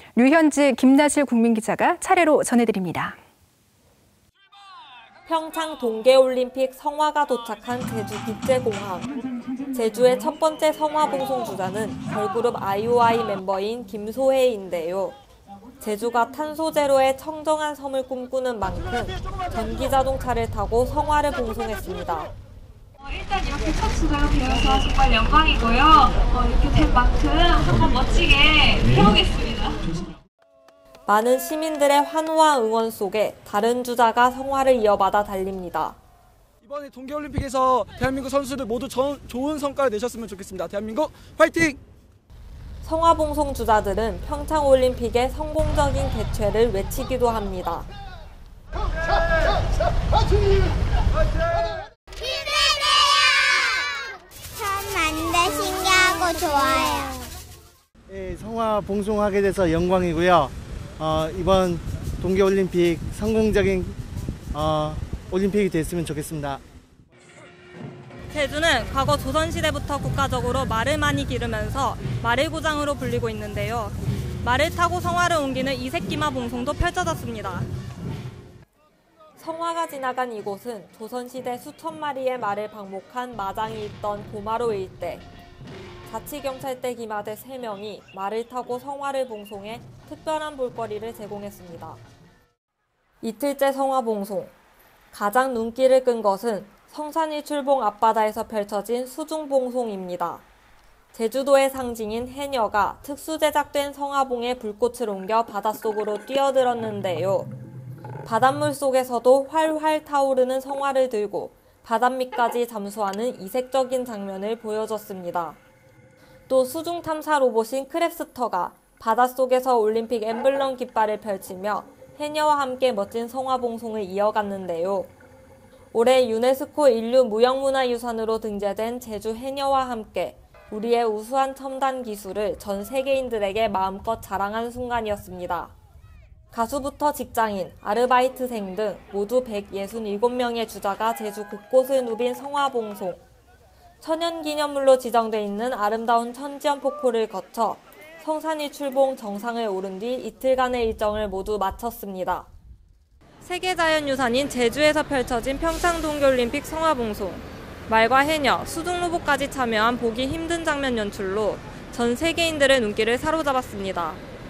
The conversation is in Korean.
류현지, 김나실 국민기자가 차례로 전해드립니다. 평창 동계올림픽 성화가 도착한 제주 국제공항. 제주의 첫 번째 성화 봉송 주자는 걸그룹 IOI 멤버인 김소혜인데요. 제주가 탄소 제로의 청정한 섬을 꿈꾸는 만큼 전기 자동차를 타고 성화를 봉송했습니다. 어, 일단 이렇게 첫 주자가 되어서 정말 영광이고요. 어, 이렇게 된 만큼 한번 멋지게 해보겠습니다. 많은 시민들의 환호와 응원 속에 다른 주자가 성화를 이어받아 달립니다. 이번에 동계올림픽에서 대한민국 선수들 모두 저, 좋은 성과를 내셨으면 좋겠습니다. 대한민국 화이팅! 성화봉송 주자들은 평창올림픽의 성공적인 개최를 외치기도 합니다. 처음 만데 신기하고 좋아요. 예, 성화 봉송하게 돼서 영광이고요. 어, 이번 동계올림픽 성공적인 어, 올림픽이 됐으면 좋겠습니다. 제주는 과거 조선시대부터 국가적으로 말을 많이 기르면서 말의 고장으로 불리고 있는데요. 말을 타고 성화를 옮기는 이색기마 봉송도 펼쳐졌습니다. 성화가 지나간 이곳은 조선시대 수천 마리의 말을 방목한 마장이 있던 고마로 일대. 자치경찰대 기마대 3명이 말을 타고 성화를 봉송해 특별한 볼거리를 제공했습니다. 이틀째 성화 봉송. 가장 눈길을 끈 것은 성산이 출봉 앞바다에서 펼쳐진 수중봉송입니다. 제주도의 상징인 해녀가 특수 제작된 성화봉에 불꽃을 옮겨 바닷속으로 뛰어들었는데요. 바닷물 속에서도 활활 타오르는 성화를 들고 바닷밑까지 잠수하는 이색적인 장면을 보여줬습니다. 또 수중 탐사 로봇인 크랩스터가 바닷속에서 올림픽 엠블럼 깃발을 펼치며 해녀와 함께 멋진 성화 봉송을 이어갔는데요. 올해 유네스코 인류 무형문화유산으로 등재된 제주 해녀와 함께 우리의 우수한 첨단 기술을 전 세계인들에게 마음껏 자랑한 순간이었습니다. 가수부터 직장인, 아르바이트생 등 모두 167명의 주자가 제주 곳곳을 누빈 성화봉송. 천연기념물로 지정돼 있는 아름다운 천지연 폭포를 거쳐 성산이 출봉 정상을 오른 뒤 이틀간의 일정을 모두 마쳤습니다. 세계자연유산인 제주에서 펼쳐진 평창동계올림픽 성화봉송. 말과 해녀, 수중로봇까지 참여한 보기 힘든 장면 연출로 전 세계인들의 눈길을 사로잡았습니다.